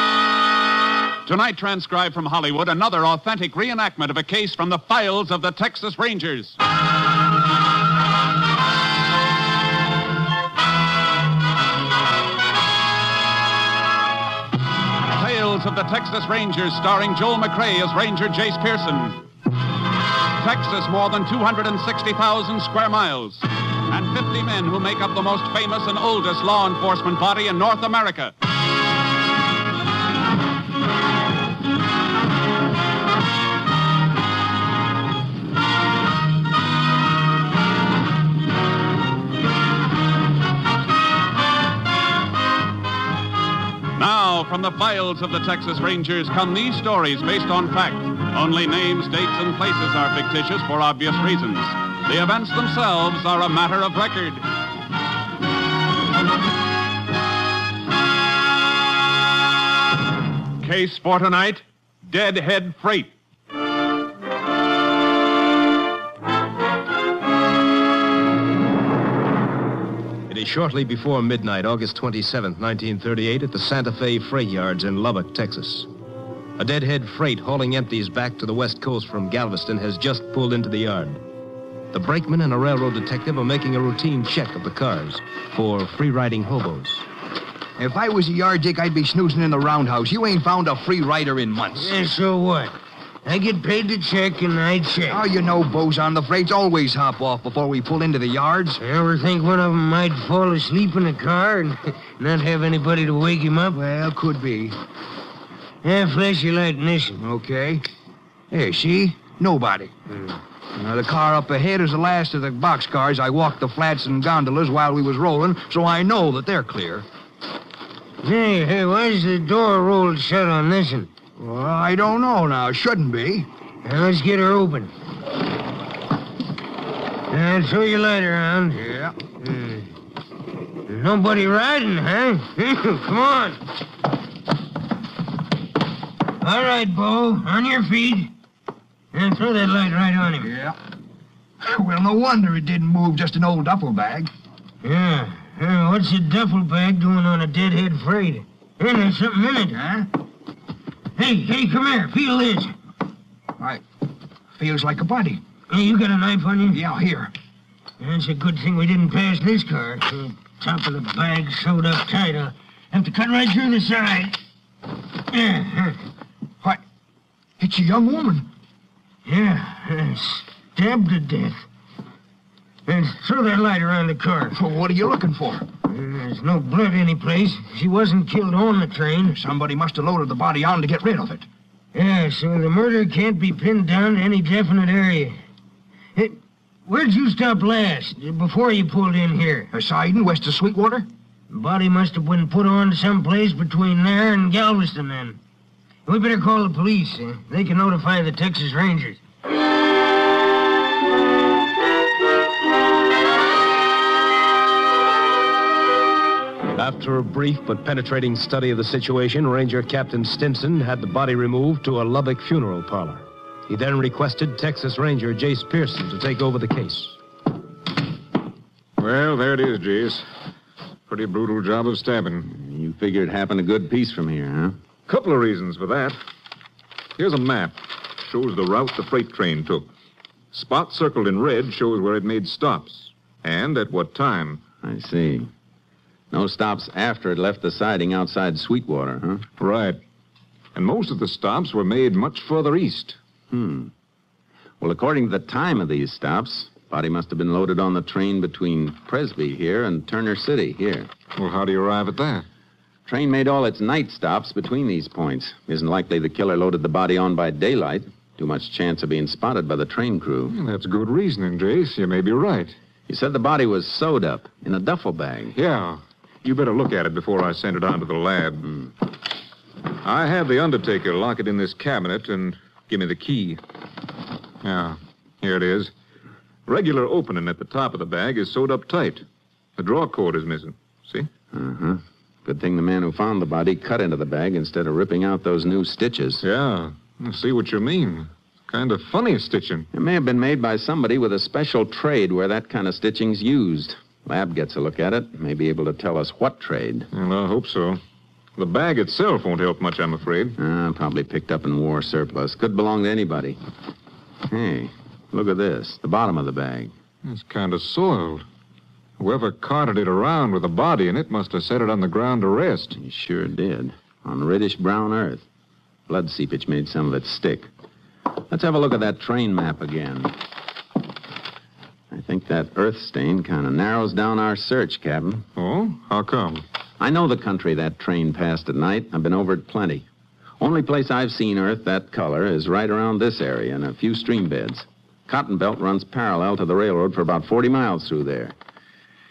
Tonight, transcribed from Hollywood, another authentic reenactment of a case from the files of the Texas Rangers. Tales of the Texas Rangers, starring Joel McCrea as Ranger Jace Pearson. Texas more than 260,000 square miles, and 50 men who make up the most famous and oldest law enforcement body in North America. Now, from the files of the Texas Rangers come these stories based on fact. Only names, dates, and places are fictitious for obvious reasons. The events themselves are a matter of record. Case for tonight Deadhead Freight. Shortly before midnight, August 27, 1938, at the Santa Fe Freight Yards in Lubbock, Texas. A deadhead freight hauling empties back to the west coast from Galveston has just pulled into the yard. The brakeman and a railroad detective are making a routine check of the cars for free riding hobos. If I was a yard dick, I'd be snoozing in the roundhouse. You ain't found a free rider in months. Yeah, so what? I get paid to check, and I check. Oh, you know, bows on the freights always hop off before we pull into the yards. You ever think one of them might fall asleep in the car and not have anybody to wake him up? Well, could be. Yeah, flash your light ignition. Okay. Hey, see? Nobody. Hmm. Now, the car up ahead is the last of the boxcars. I walked the flats and gondolas while we was rolling, so I know that they're clear. Hey, hey, why's the door rolled shut on this one? Well, I don't know now. It shouldn't be. Now, let's get her open. Now, throw your light around. Yeah. Hmm. There's Nobody riding, huh? Come on. All right, Bo, on your feet. And throw that light right on him. Yeah. Well, no wonder it didn't move. Just an old duffel bag. Yeah. yeah, what's a duffel bag doing on a deadhead freight? Ain't there's something in it, huh? Hey, hey, come here. Feel this. I feels like a body. Hey, you got a knife on you? Yeah, here. It's a good thing we didn't pass this car. The top of the bag sewed up tight. I'll have to cut right through the side. Yeah, What? It's a young woman. yeah, yeah, stabbed to death. And throw that light around the car. Well, what are you looking for? There's no blood anyplace. She wasn't killed on the train. Somebody must have loaded the body on to get rid of it. Yeah, so the murder can't be pinned down to any definite area. Hey, where'd you stop last, before you pulled in here? Siding west of Sweetwater? The body must have been put on someplace between there and Galveston, then. We better call the police. Uh, they can notify the Texas Rangers. After a brief but penetrating study of the situation, Ranger Captain Stinson had the body removed to a Lubbock funeral parlor. He then requested Texas Ranger Jace Pearson to take over the case. Well, there it is, Jace. Pretty brutal job of stabbing. You figure it happened a good piece from here, huh? Couple of reasons for that. Here's a map. Shows the route the freight train took. Spot circled in red shows where it made stops. And at what time. I see. No stops after it left the siding outside Sweetwater, huh? Right. And most of the stops were made much further east. Hmm. Well, according to the time of these stops, body must have been loaded on the train between Presby here and Turner City here. Well, how do you arrive at that? Train made all its night stops between these points. Isn't likely the killer loaded the body on by daylight. Too much chance of being spotted by the train crew. Well, that's good reasoning, Jace. You may be right. You said the body was sewed up in a duffel bag. Yeah. You better look at it before I send it on to the lab. I have the undertaker lock it in this cabinet and give me the key. Yeah, here it is. Regular opening at the top of the bag is sewed up tight. The draw cord is missing. See? Uh huh. Good thing the man who found the body cut into the bag instead of ripping out those new stitches. Yeah. I see what you mean. Kind of funny stitching. It may have been made by somebody with a special trade where that kind of stitching's used. Lab gets a look at it, may be able to tell us what trade. Well, I hope so. The bag itself won't help much, I'm afraid. Uh, probably picked up in war surplus. Could belong to anybody. Hey, look at this. The bottom of the bag. It's kind of soiled. Whoever carted it around with a body in it must have set it on the ground to rest. He sure did. On reddish brown earth. Blood seepage made some of it stick. Let's have a look at that train map again. I think that earth stain kind of narrows down our search, Captain. Oh? How come? I know the country that train passed at night. I've been over it plenty. Only place I've seen earth that color is right around this area and a few stream beds. Cotton Belt runs parallel to the railroad for about 40 miles through there.